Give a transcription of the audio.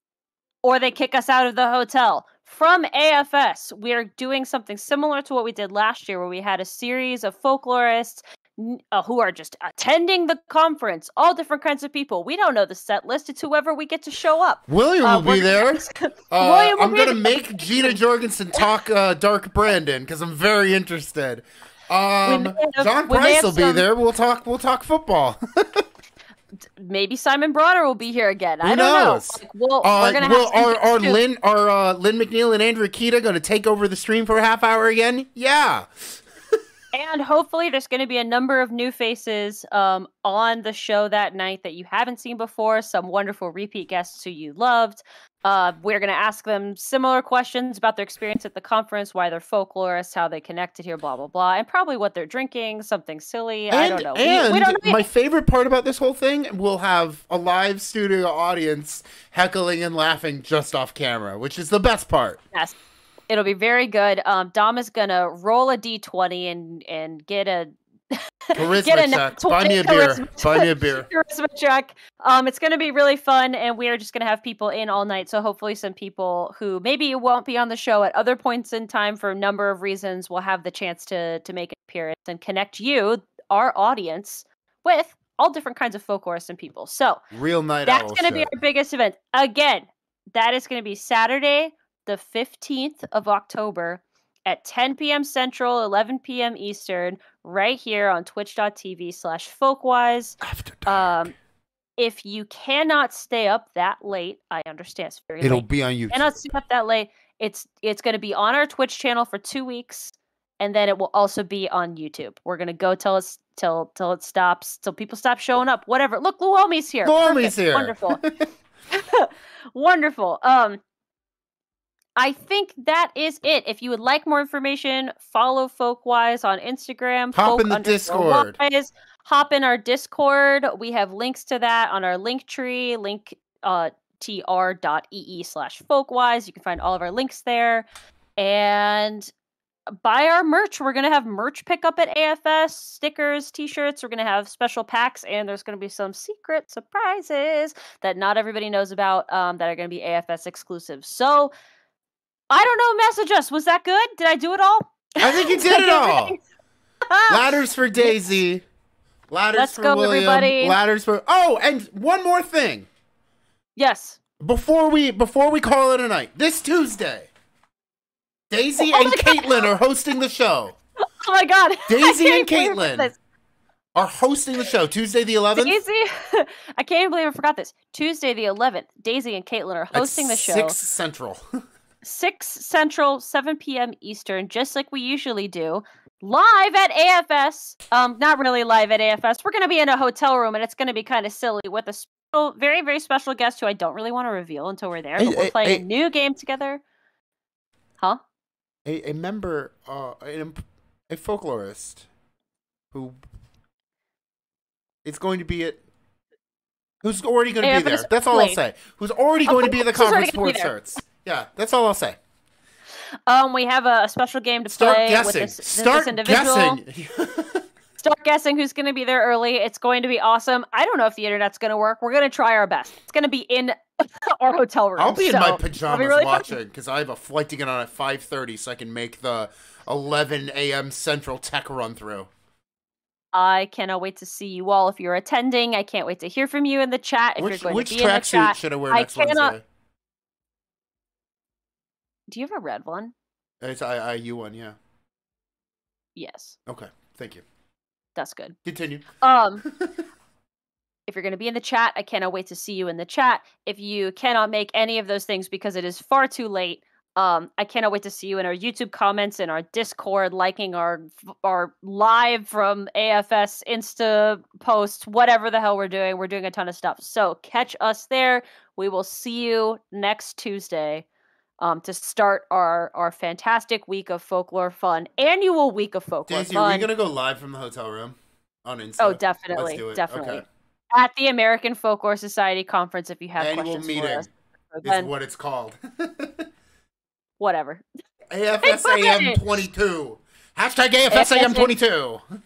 or they kick us out of the hotel. From AFS, we're doing something similar to what we did last year, where we had a series of folklorists uh, who are just attending the conference, all different kinds of people. We don't know the set list, it's whoever we get to show up. William Uh, will be there. Uh, William will I'm gonna make Jeana Jorgensen talk uh, Dark Brandon because I'm very interested. Um, have- John Price will be some- there. We'll talk. We'll talk football. Maybe Simon Broder will be here again. I don't knows? know. Like, we'll, Uh, we're gonna will have are, are. Lynn are uh, Lynne McNeill and Andrea Kitta going to take over the stream for a half hour again? Yeah. And hopefully, there's going to be a number of new faces um, on the show that night that you haven't seen before. Some wonderful repeat guests who you loved. Uh, we're going to ask them similar questions about their experience at the conference, why they're folklorists, how they connected here, blah blah blah, and probably what they're drinking, something silly. I don't know. We- And we, don't know. my favorite part about this whole thing, we'll have a live studio audience heckling and laughing just off camera, which is the best part. Yes. It'll be very good. Um, Dom is gonna roll a d20 and and get a Charisma get a check. Buy me a beer. charisma Buy me a beer. charisma check. Um, it's going to be really fun, and we are just going to have people in all night. So hopefully, some people who maybe won't be on the show at other points in time for a number of reasons will have the chance to to make an appearance and connect you, our audience, with all different kinds of folklorists and people. So Real night that's to be our biggest event. Again, that is going to be Saturday, the 15th of October at 10 p.m. Central, 11 p.m. Eastern, right here on twitch.tv slash folkwise. After dark. Um, if you cannot stay up that late, I understand it's very It'll late. be on YouTube. cannot stay up that late. It's it's going to be on our Twitch channel for two weeks, and then it will also be on YouTube. We're going to go till it's till till it stops, till people stop showing up. Whatever. Look, Luomi's here. Luomi's here. Wonderful. Wonderful. Um, I think that is it. If you would like more information, follow Folkwise on Instagram. Hop folk in the Discord. Wise. Hop in our Discord. We have links to that on our link tree, link uh, tr.ee slash folkwise. You can find all of our links there. And buy our merch. We're gonna have merch pickup at AFS, stickers, t-shirts. We're gonna have special packs, and there's gonna be some secret surprises that not everybody knows about um, that are gonna be AFS exclusive. So I don't know. Message us. Was that good? Did I do it all? I think you did it all. Oh. Ladders for Daisy. Ladders Let's for go, William. everybody. Ladders for Oh, and one more thing. Yes. Before we before we call it a night. This Tuesday. Daisy Oh and. Caitlin are hosting the show. Oh my god. Daisy and Caitlin are hosting the show Tuesday the 11th. Daisy, I can't even believe I forgot this. Tuesday the 11th, Daisy and Caitlin are at hosting the show. 6 Central. 6 Central, 7 p.m. Eastern, just like we usually do, live at AFS. Um, not really live at AFS. We're going to be in a hotel room, and it's going to be kind of silly with a special, very, very special guest who I don't really want to reveal until we're there. But we're playing hey. a new game together. Huh? a, a member uh an, a folklorist who is going to be at who's already going to be there. That's all I'll say. Who's already going to be at the conference gonna be sports shirts. Yeah, that's all I'll say. Um, we have a, a special game to Start play with guessing. this, this Start individual. guessing. Start guessing who's going to be there early. It's going to be awesome. I don't know if the internet's going to work. We're going to try our best. It's going to be in our hotel room. I'll be in my pajamas be really watching because I have a flight to get on at 5:30 so I can make the 11 a.m. Central Tech run through. I cannot wait to see you all if you're attending. I can't wait to hear from you in the chat. If Which you're going to be in the tracksuit chat, should I wear I cannot- Wednesday? Do you have a red one? It's I, IU one, yeah. Yes, Okay, thank you. that's good. Continue. Um, if you're going to be in the chat, I cannot wait to see you in the chat. If you cannot make any of those things because it is far too late, um, I cannot wait to see you in our YouTube comments and our Discord, liking our our live from AFS Insta posts, whatever the hell we're doing. We're doing a ton of stuff. So catch us there. We will see you next Tuesday. Um, to start our our fantastic week of folklore fun, annual week of folklore Daisy, are fun. we gonna go live from the hotel room on Insta? Oh, Let's definitely, do it. definitely. Okay. At the American Folklore Society conference, if you have Annual questions meeting for us, is then what it's called. whatever. AFSAM twenty two. Hashtag AFSAM twenty two.